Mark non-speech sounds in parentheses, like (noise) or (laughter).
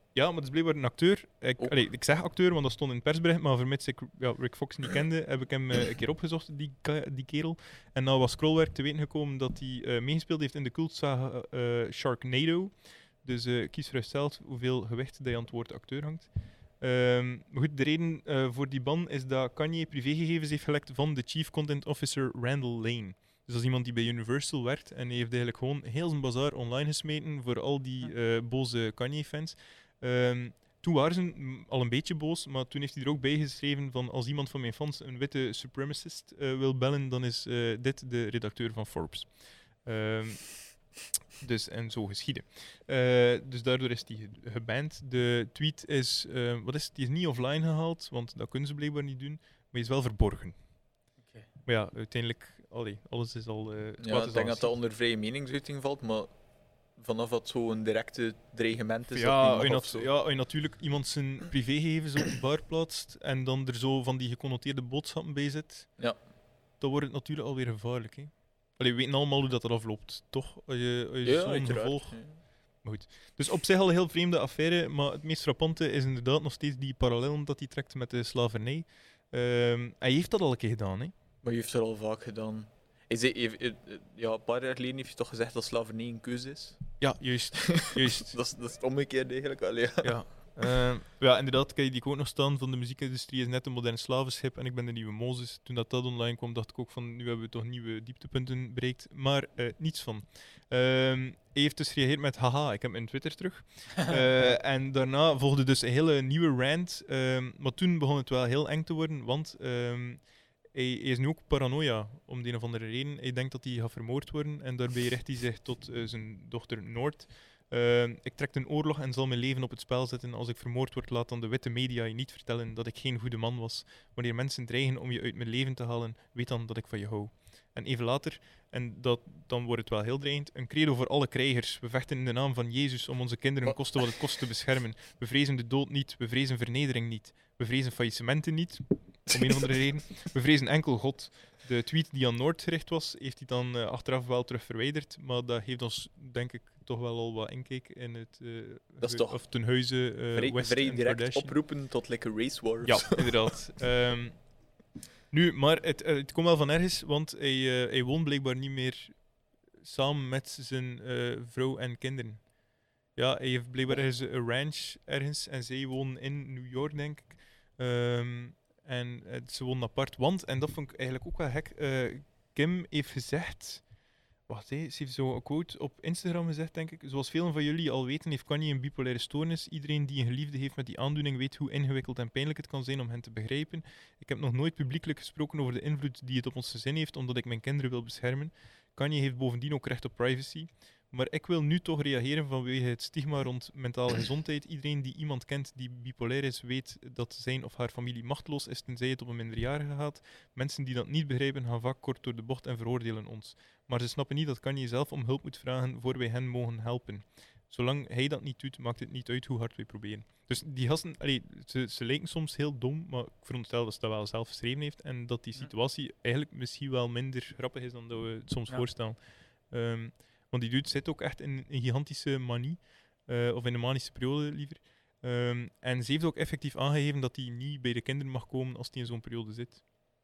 ja, maar het is blijkbaar een acteur. Ik, Ook. allee, ik zeg acteur, want dat stond in het persbericht, maar vermits ik ja, Rick Fox niet kende, heb ik hem eh, een keer opgezocht, die, ka- die kerel. En nou was scrollwerk te weten gekomen dat hij eh, meegespeeld heeft in de cultzaga eh Sharknado. Dus eh, kies voor zelf hoeveel gewicht dat je aan het woord acteur hangt. Ehm, maar goed, de reden eh, voor die ban is dat Kanye privégegevens heeft gelekt van de chief content officer Randall Lane. Dus dat is iemand die bij Universal werkt en die heeft eigenlijk gewoon heel zijn bazaar online gesmeten voor al die eh, boze Kanye-fans. Ehm, toen waren ze mm, al een beetje boos, maar toen heeft hij er ook bij geschreven van als iemand van mijn fans een witte supremacist eh, wil bellen, dan is eh, dit de redacteur van Forbes. Ehm, dus en zo geschieden. Eh, dus daardoor is die ge- geband. De tweet is, eh, wat is het? Die is niet offline gehaald, want dat kunnen ze blijkbaar niet doen, maar die is wel verborgen. Oké. Maar ja, uiteindelijk, allee, alles is al. eh, het kwaad is Ja, al ik denk dat dat geschied. onder vrije meningsuiting valt, maar vanaf dat zo'n directe dreigement is, dat ja, niet en mag dat- of zo. ja, en natuurlijk iemand zijn privégegevens openbaar plaatst en dan er zo van die geconnoteerde boodschappen bij zit, Ja. dan wordt het natuurlijk alweer gevaarlijk. Hè? Allee, we weten allemaal hoe dat er afloopt, toch? Als je, als je zo'n uiteraard, gevolg... ja. Dus op zich al een heel vreemde affaire, maar het meest frappante is inderdaad nog steeds die parallel dat hij trekt met de slavernij. Ehm, hij heeft dat al een keer gedaan, hè? Maar je heeft het al vaak gedaan. Is hij- heeft- eh, eh, ja, een paar jaar geleden heeft je toch gezegd dat slavernij een keuze is? Ja, juist. (laughs) juist. (laughs) Dat is, dat is het omgekeerde eigenlijk. Allee, ja. ja. Ehm, ja, inderdaad, kijk, die quote nog staan van de muziekindustrie is net een modern slavenschip en ik ben de nieuwe Mozes. Toen dat, dat online kwam, dacht ik ook van, nu hebben we toch nieuwe dieptepunten bereikt. Maar eh, niets van. Ehm, hij heeft dus gereageerd met, haha, ik heb mijn Twitter terug. Eh, en daarna volgde dus een hele nieuwe rant. ehm, maar toen begon het wel heel eng te worden, want ehm, hij, hij is nu ook paranoia, om de een of andere reden. Hij denkt dat hij gaat vermoord worden en daarbij richt hij zich tot eh, zijn dochter Noord. Eh, ik trek een oorlog en zal mijn leven op het spel zetten. Als ik vermoord word, laat dan de witte media je niet vertellen dat ik geen goede man was. Wanneer mensen dreigen om je uit mijn leven te halen, weet dan dat ik van je hou. En even later, en dat, dan wordt het wel heel dreigend, een credo voor alle krijgers. We vechten in de naam van Jezus om onze kinderen Wat? kosten wat het kost te beschermen. We vrezen de dood niet, we vrezen vernedering niet. We vrezen faillissementen niet, om een of andere reden. We vrezen enkel God. De tweet die aan Noord gericht was, heeft hij dan eh, achteraf wel terug verwijderd. Maar dat geeft ons, denk ik, toch wel al wat inkijk in het... eh, Dat is ge- toch Of ten huize eh, vrij, West vrij en direct Kardashian. oproepen tot like een race war. of Ja, zo. inderdaad. Ehm, nu, maar het, eh, het komt wel van ergens, want hij, eh, hij woont blijkbaar niet meer samen met zijn eh, vrouw en kinderen. Ja, hij heeft blijkbaar ergens een ranch ergens en zij wonen in New York, denk ik. Ehm, en eh, ze wonen apart, want, en dat vond ik eigenlijk ook wel gek, eh, Kim heeft gezegd... Wacht, hé, ze heeft zo'n quote op Instagram gezegd, denk ik. Zoals velen van jullie al weten, heeft Kanye een bipolaire stoornis. Iedereen die een geliefde heeft met die aandoening weet hoe ingewikkeld en pijnlijk het kan zijn om hen te begrijpen. Ik heb nog nooit publiekelijk gesproken over de invloed die het op ons gezin heeft, omdat ik mijn kinderen wil beschermen. Kanye heeft bovendien ook recht op privacy. Maar ik wil nu toch reageren vanwege het stigma rond mentale gezondheid. Iedereen die iemand kent die bipolair is, weet dat zijn of haar familie machteloos is tenzij het om een minderjarige gaat. Mensen die dat niet begrijpen, gaan vaak kort door de bocht en veroordelen ons. Maar ze snappen niet dat Kanye zelf om hulp moet vragen voor wij hen mogen helpen. Zolang hij dat niet doet, maakt het niet uit hoe hard wij proberen. Dus die gasten, allee, ze, ze lijken soms heel dom, maar ik veronderstel dat ze dat wel zelf geschreven heeft en dat die Ja. situatie eigenlijk misschien wel minder grappig is dan dat we het soms Ja. voorstellen. Ehm, want die dude zit ook echt in een gigantische manie, eh, of in een manische periode liever. Ehm, en ze heeft ook effectief aangegeven dat hij niet bij de kinderen mag komen als hij in zo'n periode zit.